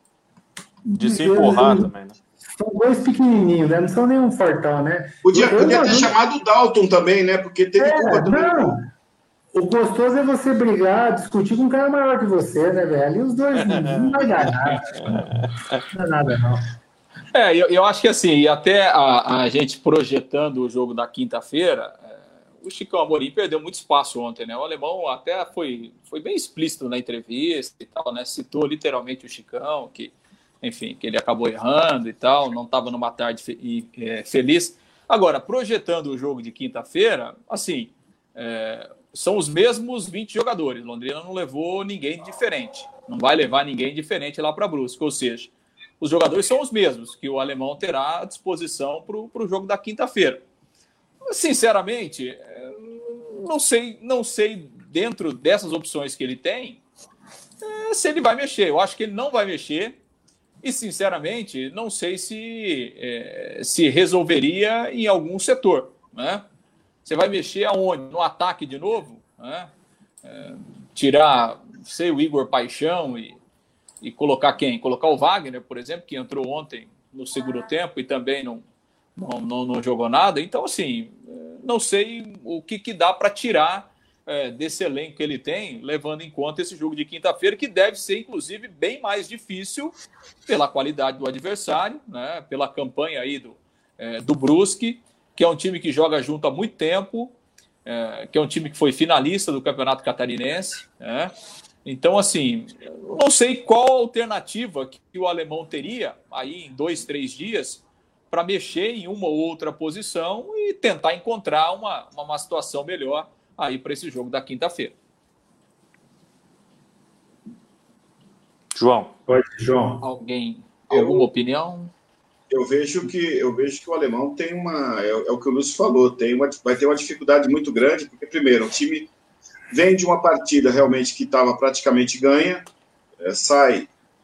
De se empurrar também, né? São dois pequenininhos, né? Não são nenhum fortão, né? Podia, podia ter chamado o Dalton também, né? Porque teve é, culpa também. Não. O gostoso é você brigar, discutir com um cara maior que você, né, velho? E os dois não vai dar nada. Não é nada, não. É, eu, eu acho que assim, e até a, a gente projetando o jogo da quinta-feira, é, o Chico Amorim perdeu muito espaço ontem, né? O alemão até foi, foi bem explícito na entrevista e tal, né? Citou literalmente o Chicão, que, enfim, que ele acabou errando e tal, não estava numa tarde fe, é, feliz. Agora, projetando o jogo de quinta-feira, assim, é, são os mesmos 20 jogadores. Londrina não levou ninguém diferente. Não vai levar ninguém diferente lá para Brusque. Ou seja, os jogadores são os mesmos que o alemão terá à disposição para o jogo da quinta-feira. Sinceramente, é, não sei, não sei dentro dessas opções que ele tem é, se ele vai mexer. Eu acho que ele não vai mexer. E, sinceramente, não sei se, é, se resolveria em algum setor. Né? Você vai mexer aonde? No ataque de novo? Né? É, tirar sei, o Igor Paixão e, e colocar quem? Colocar o Wagner, por exemplo, que entrou ontem no segundo tempo e também não, não, não, não jogou nada. Então, assim, não sei o que, que dá para tirar é, desse elenco que ele tem, levando em conta esse jogo de quinta-feira, que deve ser, inclusive, bem mais difícil pela qualidade do adversário, né, pela campanha aí do, é, do Brusque, que é um time que joga junto há muito tempo, é, que é um time que foi finalista do Campeonato Catarinense. Né? Então, assim, não sei qual alternativa que o alemão teria aí em dois, três dias para mexer em uma ou outra posição e tentar encontrar uma, uma situação melhor aí para esse jogo da quinta-feira. João. Pode, João. Alguém, alguma eu, opinião? Eu vejo que eu vejo que o alemão tem uma é, é o que o Lúcio falou, tem uma, vai ter uma dificuldade muito grande, porque primeiro o time vem de uma partida realmente que estava praticamente ganha, é, sai